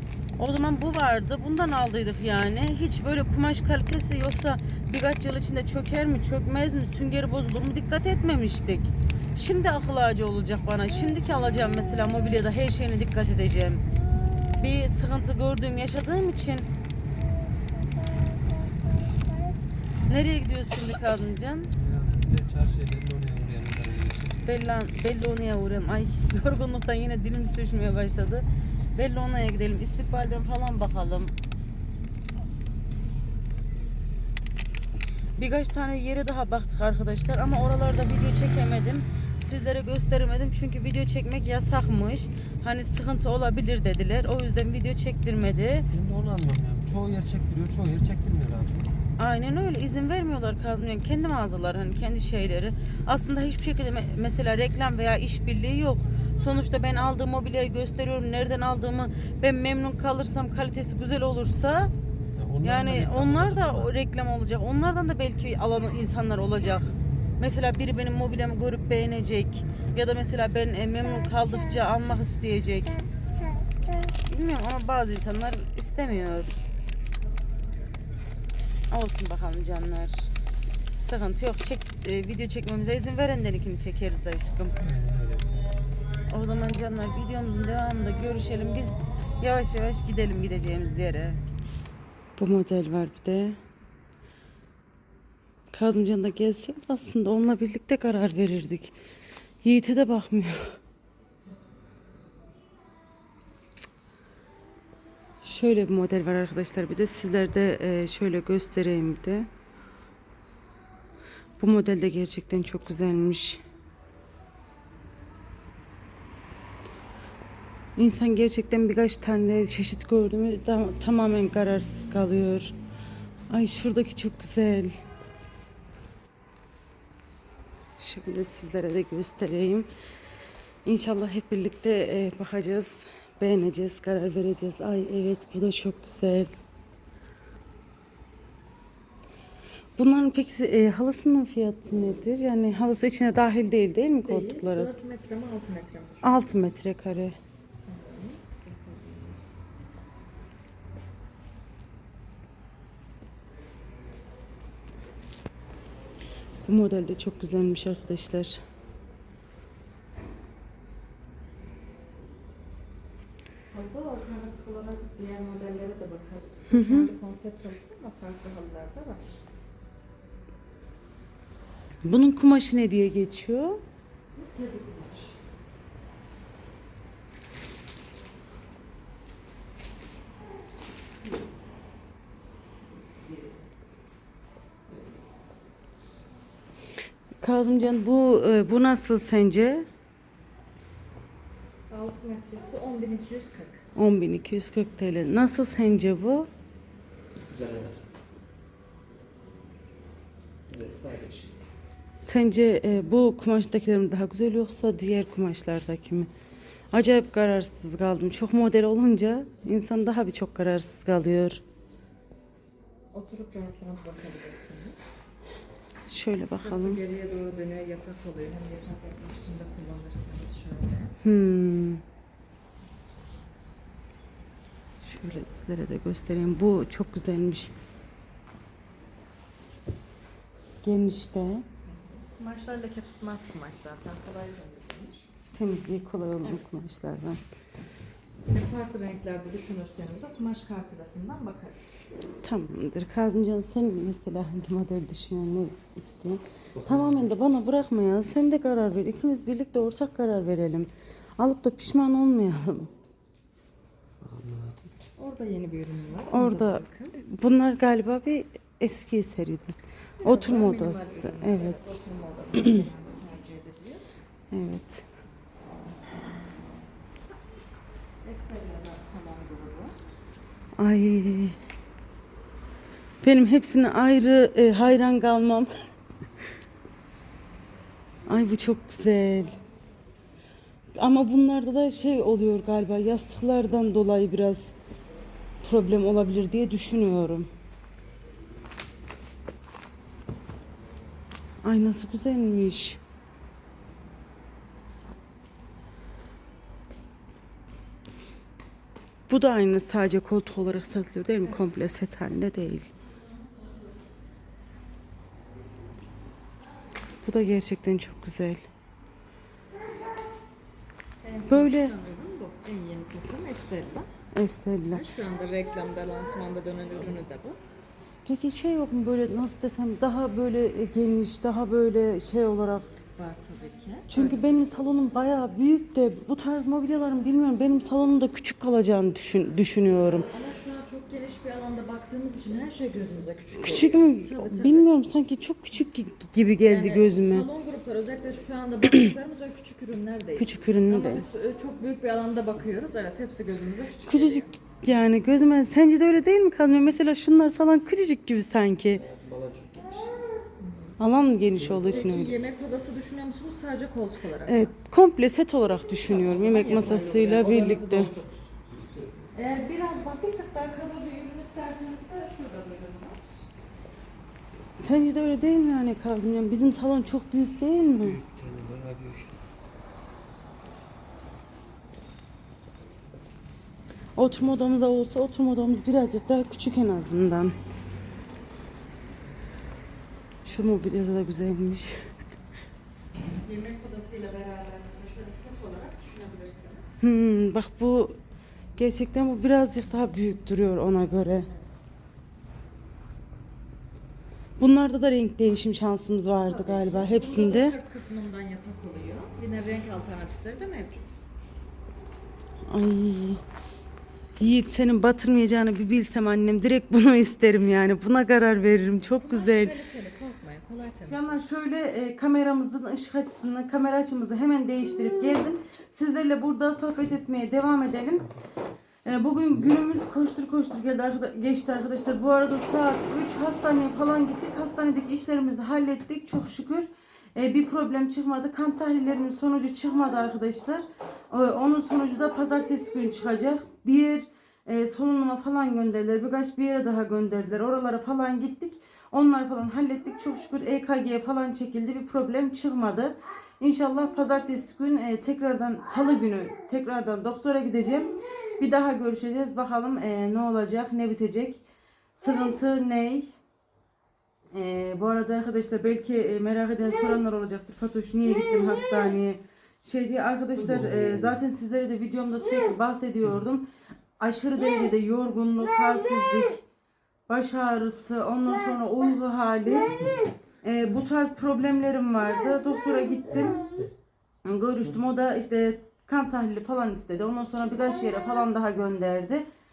O zaman bu vardı. Bundan aldıydık yani. Hiç böyle kumaş kalitesi yoksa birkaç yıl içinde çöker mi, çökmez mi, süngeri bozulur mu dikkat etmemiştik. Şimdi akıl ağacı olacak bana. Şimdiki alacağım mesela mobilyada her şeyine dikkat edeceğim. Bir sıkıntı gördüğüm, yaşadığım için. Nereye gidiyoruz şimdi Kazımcan? Çarşıya belli oraya uğrayalım. Ay yorgunluktan yine dilim sürçmeye başladı. Belloni'ye gidelim. İstikbalden falan bakalım. Birkaç tane yere daha baktık arkadaşlar ama oralarda video çekemedim. Sizlere gösteremedim çünkü video çekmek yasakmış. Hani sıkıntı olabilir dediler. O yüzden video çektirmedi. Ben de onu anlamıyorum. Çoğu yer çektiriyor, çoğu yer çektirmiyor abi. Aynen öyle izin vermiyorlar kazmıyor. Kendi mağazalar hani kendi şeyleri. Aslında hiçbir şekilde me- mesela reklam veya işbirliği yok. Sonuçta ben aldığım mobilyayı gösteriyorum. Nereden aldığımı ben memnun kalırsam kalitesi güzel olursa Ya onlar da yani onlar da o reklam olacak. Onlardan da belki alan insanlar olacak. Mesela biri benim mobilyamı görüp beğenecek ya da mesela ben e, memnun kaldıkça almak isteyecek. Bilmiyorum ama bazı insanlar istemiyor. Olsun bakalım canlar. Sıkıntı yok. Çek, e, video çekmemize izin verendeninkini çekeriz de aşkım. O zaman canlar videomuzun devamında görüşelim. Biz yavaş yavaş gidelim gideceğimiz yere. Bu model var bir de. Kazımcan da gelseydi aslında onunla birlikte karar verirdik. Yiğit'e de bakmıyor. Şöyle bir model var arkadaşlar bir de sizlerde e, şöyle göstereyim de. Bu model de gerçekten çok güzelmiş. İnsan gerçekten birkaç tane çeşit gördü mü tam- tamamen kararsız kalıyor. Ay şuradaki çok güzel. Şöyle sizlere de göstereyim. İnşallah hep birlikte e, bakacağız, beğeneceğiz, karar vereceğiz. Ay evet bu da çok güzel. Bunların peki e, halısının fiyatı nedir? Yani halısı içine dahil değil değil mi koltuklara? 4 metre mi 6 metre mi? 6 metrekare. Bu model de çok güzelmiş arkadaşlar. Halıda alternatif olarak diğer modellere de bakarız. Kendi konsept halısı ama farklı halılar da var. Bunun kumaşı ne diye geçiyor? Tabii kumaş. Kazımcan bu e, bu nasıl sence? 6 metresi 10.240. 10.240 TL. Nasıl sence bu? Güzel evet. Güzel sade şey. Sence e, bu kumaştakiler mi daha güzel yoksa diğer kumaşlardaki mi? Acayip kararsız kaldım. Çok model olunca insan daha bir çok kararsız kalıyor. Oturup rahat rahat bakabilirsiniz. Şöyle Sırtı bakalım. geriye doğru dönüyor yatak oluyor. Hem yatak yapmak için de kullanırsınız şöyle. Hmm. Şöyle sizlere de göstereyim. Bu çok güzelmiş. Genişte. Kumaşlar leke tutmaz kumaş zaten. Kolay temizlenir. Temizliği kolay olan Evet. kumaşlardan. Ve farklı renklerde düşünürseniz de kumaş kartırasından bakarız. Tamamdır. Kazımcan sen mesela hangi model düşünüyorsun, ne istiyorsun? Tamamen de bana bırakma ya. Sen de karar ver. İkimiz birlikte ortak karar verelim. Alıp da pişman olmayalım. Orada yeni bir ürün var. ona da Orada bakın. bunlar galiba bir eski seriden. Biraz Oturma minimal odası. ürünler, Evet. Oturma odası tercih. Evet. Ay Benim hepsine ayrı e, hayran kalmam. Ay bu çok güzel. Ama bunlarda da şey oluyor galiba yastıklardan dolayı biraz problem olabilir diye düşünüyorum. Ay nasıl güzelmiş. Bu da aynı sadece koltuk olarak satılıyor değil mi? Komple set halinde değil. Bu da gerçekten çok güzel. Böyle-. En yeni takım Estella. Estella. Şu anda reklamda, lansmanda dönen ürünü de bu. Peki şey yok mu böyle nasıl desem daha böyle geniş, daha böyle şey olarak Var tabii ki. Çünkü benim salonum bayağı büyük de bu tarz mobilyaların bilmiyorum benim salonumda küçük kalacağını düşün, düşünüyorum. Ama şu an çok geniş bir alanda baktığımız için her şey gözümüze küçük Küçük geliyor. mü? Tabii, tabii. Bilmiyorum sanki çok küçük gi- gibi geldi Yani gözüme. Salon grupları özellikle şu anda baktıklarımız öyle küçük ürünler değil. Küçük ürünlü Ama de. biz e, çok büyük bir alanda bakıyoruz. Evet hepsi gözümüze küçük. Küçücük yani gözüme sence de öyle değil mi kalmıyor? Mesela şunlar falan küçücük gibi sanki. Geniş. Alan geniş olduğu için Peki öyle. yemek odası düşünüyor musunuz sadece koltuk olarak? Evet komple set olarak düşünüyorum yemek masasıyla birlikte. Eğer biraz daha bir tık daha ürün isterseniz de şurada var. Sence de öyle değil mi yani Kazım? Yani bizim salon çok büyük değil mi? Bir tane bayağı büyük. Oturma odamız olsa oturma odamız birazcık daha küçük en azından. Şu mobilya da güzelmiş. Yemek odasıyla beraber mesela şöyle set olarak düşünebilirsiniz. Hmm, bak bu gerçekten bu birazcık daha büyük duruyor ona göre. Bunlarda da renk değişim şansımız vardı galiba Burada hepsinde. sırt kısmından yatak oluyor. Yine renk alternatifleri de mevcut. Ay. Yiğit senin batırmayacağını bir bilsem annem direkt bunu isterim yani. Buna karar veririm. Çok güzel. Kaliteli kolay temiz. Canlar şöyle e, kameramızın ışık açısını, kamera açımızı hemen değiştirip geldim. Sizlerle burada sohbet etmeye devam edelim. E, bugün günümüz koştur koştur geldi geçti arkadaşlar. Bu arada saat 3 hastaneye falan gittik. Hastanedeki işlerimizi hallettik çok şükür. E, bir problem çıkmadı. Kan tahlillerinin sonucu çıkmadı arkadaşlar. E, onun sonucu da pazartesi günü çıkacak. Diğer e, solunuma falan gönderdiler. Birkaç bir yere daha gönderdiler. Oralara falan gittik. Onlar falan hallettik. Çok şükür EKG'ye falan çekildi. Bir problem çıkmadı. İnşallah pazartesi gün e, tekrardan salı günü tekrardan doktora gideceğim. Bir daha görüşeceğiz. Bakalım e, ne olacak, ne bitecek. Sıkıntı ne? E, bu arada arkadaşlar belki e, merak eden soranlar olacaktır. Fatoş niye gittin hastaneye? Şey diye arkadaşlar e, zaten sizlere de videomda sürekli bahsediyordum. Aşırı derecede yorgunluk, halsizlik, baş ağrısı, ondan sonra uyku hali. E, bu tarz problemlerim vardı. Doktora gittim. Görüştüm. O da işte kan tahlili falan istedi. Ondan sonra birkaç yere falan daha gönderdi.